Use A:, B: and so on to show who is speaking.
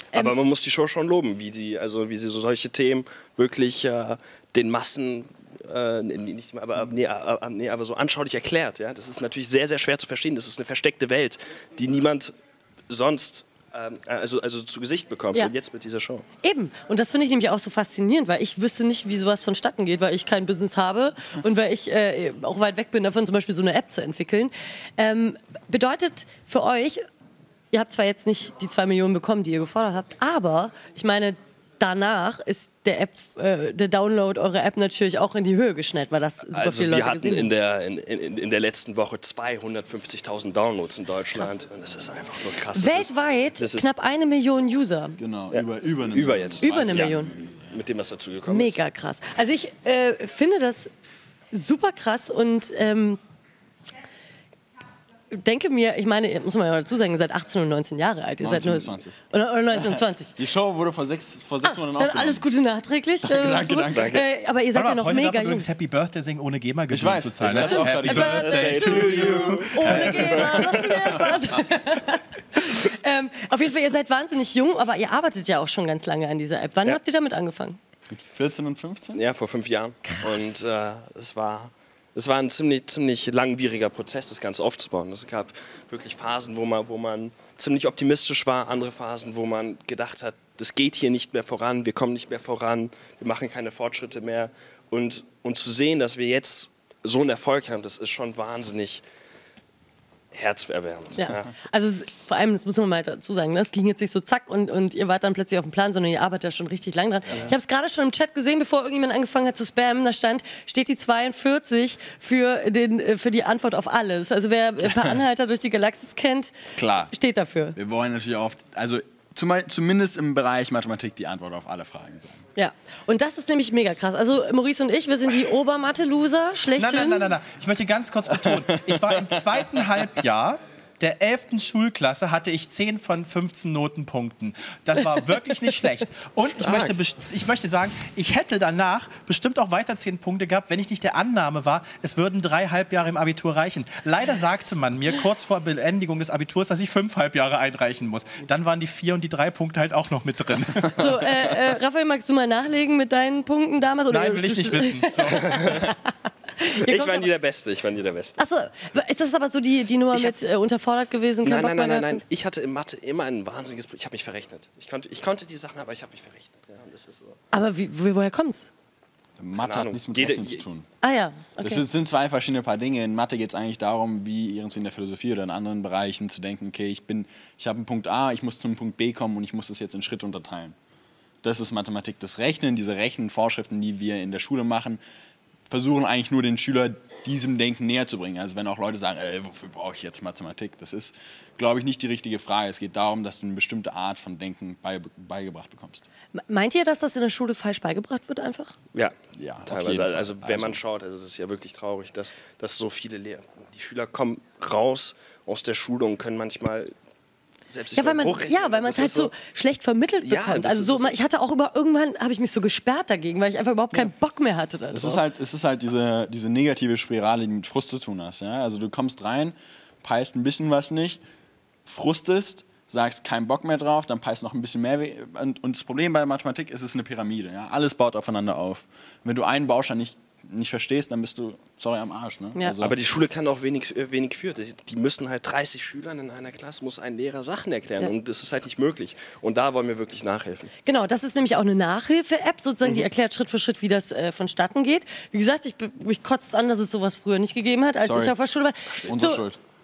A: aber man muss die Show schon loben, wie sie, also wie sie so solche Themen wirklich äh, den Massen äh, nicht, aber, aber, nee, aber, nee, aber so anschaulich erklärt. Ja? Das ist natürlich sehr, sehr schwer zu verstehen. Das ist eine versteckte Welt, die niemand sonst ähm, also, also zu Gesicht bekommt.
B: Ja.
A: Und jetzt mit dieser Show.
B: Eben. Und das finde ich nämlich auch so faszinierend, weil ich wüsste nicht, wie sowas vonstatten geht, weil ich kein Business habe und weil ich äh, auch weit weg bin davon, zum Beispiel so eine App zu entwickeln. Ähm, bedeutet für euch, ihr habt zwar jetzt nicht die zwei Millionen bekommen, die ihr gefordert habt, aber ich meine, danach ist der App, äh, der Download eurer App natürlich auch in die Höhe geschnellt, weil das super
A: Also
B: viele
A: wir
B: Leute
A: hatten in
B: haben.
A: der, in, in, in der letzten Woche 250.000 Downloads in Deutschland. Und das ist einfach nur krass. Das ist-
B: Weltweit
A: das ist-
B: knapp eine Million User.
C: Genau, über, über eine
A: Über
C: Million.
A: jetzt.
B: Über eine
A: Ja,
B: Million.
A: Mit dem, was dazu gekommen
B: Mega
A: ist.
B: krass. Also ich äh, finde das super krass und ähm, denke mir, ich meine, muss man ja dazu sagen, ihr seid 18 und 19 Jahre alt. Ihr seid nur,
C: 19 und 20.
B: Oder, oder 19 und 20.
C: Die Show wurde vor sechs, vor sechs
B: Ah,
C: Monaten
B: dann
C: aufgenommen.
B: alles Gute nachträglich.
C: Danke,
B: äh,
C: danke,
B: zurück.
C: danke.
B: Äh, aber ihr seid
D: Warte
B: ja noch
D: heute
B: mega jung.
D: übrigens Happy Birthday singen, ohne GEMA-Gebühren
C: Ich weiß,
D: zu zahlen.
C: ich weiß.
D: Das ist
C: Happy
B: Happy Birthday to you. Ohne GEMA, macht mehr Spaß. ähm, auf jeden Fall, ihr seid wahnsinnig jung, aber ihr arbeitet ja auch schon ganz lange an dieser App. Wann
A: Ja.
B: habt ihr damit angefangen?
C: Mit 14 und 15?
A: Ja, vor fünf Jahren. Und äh, es war, es war ein ziemlich, ziemlich langwieriger Prozess, das Ganze aufzubauen. Es gab wirklich Phasen, wo man, wo man ziemlich optimistisch war, andere Phasen, wo man gedacht hat, das geht hier nicht mehr voran, wir kommen nicht mehr voran, wir machen keine Fortschritte mehr. Und, und zu sehen, dass wir jetzt so einen Erfolg haben, das ist schon wahnsinnig herzerwärmend.
B: Ja.
A: Ja.
B: Also es, vor allem, das muss man mal dazu sagen, ne? es ging jetzt nicht so zack und, und ihr wart dann plötzlich auf dem Plan, sondern ihr arbeitet ja schon richtig lang dran. Ich habe es gerade schon im Chat gesehen, bevor irgendjemand angefangen hat zu spammen, da stand, steht die 42 für, den, äh, für die Antwort auf alles. Also wer äh, Per Anhalter durch die Galaxis kennt,
C: Klar.
B: steht dafür.
C: Wir wollen natürlich auch, also zumindest im Bereich Mathematik die Antwort auf alle Fragen sein.
B: Ja, und das ist nämlich mega krass. Also Maurice und ich, wir sind die Obermathe-Loser, schlechthin.
D: Nein, nein, nein, nein, nein. Ich möchte ganz kurz betonen, ich war im zweiten Halbjahr der 11. Schulklasse hatte ich 10 von 15 Notenpunkten. Das war wirklich nicht schlecht. Und ich möchte, ich möchte sagen, ich hätte danach bestimmt auch weiter 10 Punkte gehabt, wenn ich nicht der Annahme war, es würden drei Halbjahre im Abitur reichen. Leider sagte man mir kurz vor Beendigung des Abiturs, dass ich fünf Halbjahre einreichen muss. Dann waren die vier und die drei Punkte halt auch noch mit drin.
B: So, äh, äh, Raphael, magst du mal nachlegen mit deinen Punkten damals? Oder
D: Nein, will ich nicht wissen. So.
A: Ich war nie der Beste, ich war nie der Beste.
B: Achso, ist das aber so die, die Nummer
A: Ich hab-
B: mit äh, unterfordert gewesen?
A: Nein, nein, nein, nein, nein. Ich hatte in Mathe immer ein wahnsinniges Problem. Ich habe mich verrechnet. Ich konnte, ich konnte die Sachen, aber ich habe mich verrechnet. Ja, das ist so.
B: Aber wie, wo- woher kommt's?
C: Mathe hat nichts mit
A: Jede-
C: Rechnen zu tun.
B: Ah ja, okay.
C: Das ist, sind zwei verschiedene Paar Dinge. In Mathe geht es eigentlich darum, wie irgendwie in der Philosophie oder in anderen Bereichen zu denken, okay, ich bin, ich habe einen Punkt A, ich muss zum Punkt B kommen und ich muss das jetzt in Schritte unterteilen. Das ist Mathematik. Das Rechnen, diese Rechenvorschriften, die wir in der Schule machen, versuchen eigentlich nur den Schüler diesem Denken näher zu bringen. Also wenn auch Leute sagen, ey, wofür brauche ich jetzt Mathematik? Das ist, glaube ich, nicht die richtige Frage. Es geht darum, dass du eine bestimmte Art von Denken bei, beigebracht bekommst.
B: Meint ihr, dass das in der Schule falsch beigebracht wird einfach?
A: Ja,
C: Ja,
A: teilweise. Also wenn man schaut, also es ist ja wirklich traurig, dass, dass so viele Lehrer, die Schüler kommen raus aus der Schule und können manchmal selbst
B: Ja, weil man ja, weil man es halt
A: ist
B: so schlecht vermittelt
A: Ja,
B: bekommt. Also so, ich hatte auch über irgendwann habe ich mich so gesperrt dagegen, weil ich einfach überhaupt keinen Bock mehr hatte.
C: Es ist halt, es ist halt diese, diese negative Spirale, die mit Frust zu tun hast. Ja? Also du kommst rein, peilst ein bisschen was nicht, frustest, sagst keinen Bock mehr drauf, dann peilst noch ein bisschen mehr. Und, und das Problem bei Mathematik ist, es ist eine Pyramide. Ja? Alles baut aufeinander auf. Wenn du einen Baustein nicht, nicht verstehst, dann bist du, sorry, am Arsch. Ne?
B: Ja.
A: Aber die Schule kann auch wenig, äh, wenig führen. Die- Die müssen halt 30 Schülern in einer Klasse, muss ein Lehrer Sachen erklären.
B: Ja.
A: Und das ist halt nicht möglich. Und da wollen wir wirklich nachhelfen.
B: Genau, das ist nämlich auch eine Nachhilfe-App, sozusagen,
A: Mhm.
B: die erklärt Schritt für Schritt, wie das äh, vonstatten geht. Wie gesagt, ich, mich kotzt an, dass es sowas früher nicht gegeben hat, als
C: Sorry.
B: ich auf der Schule war.
C: Unsere
B: So,
C: Schuld.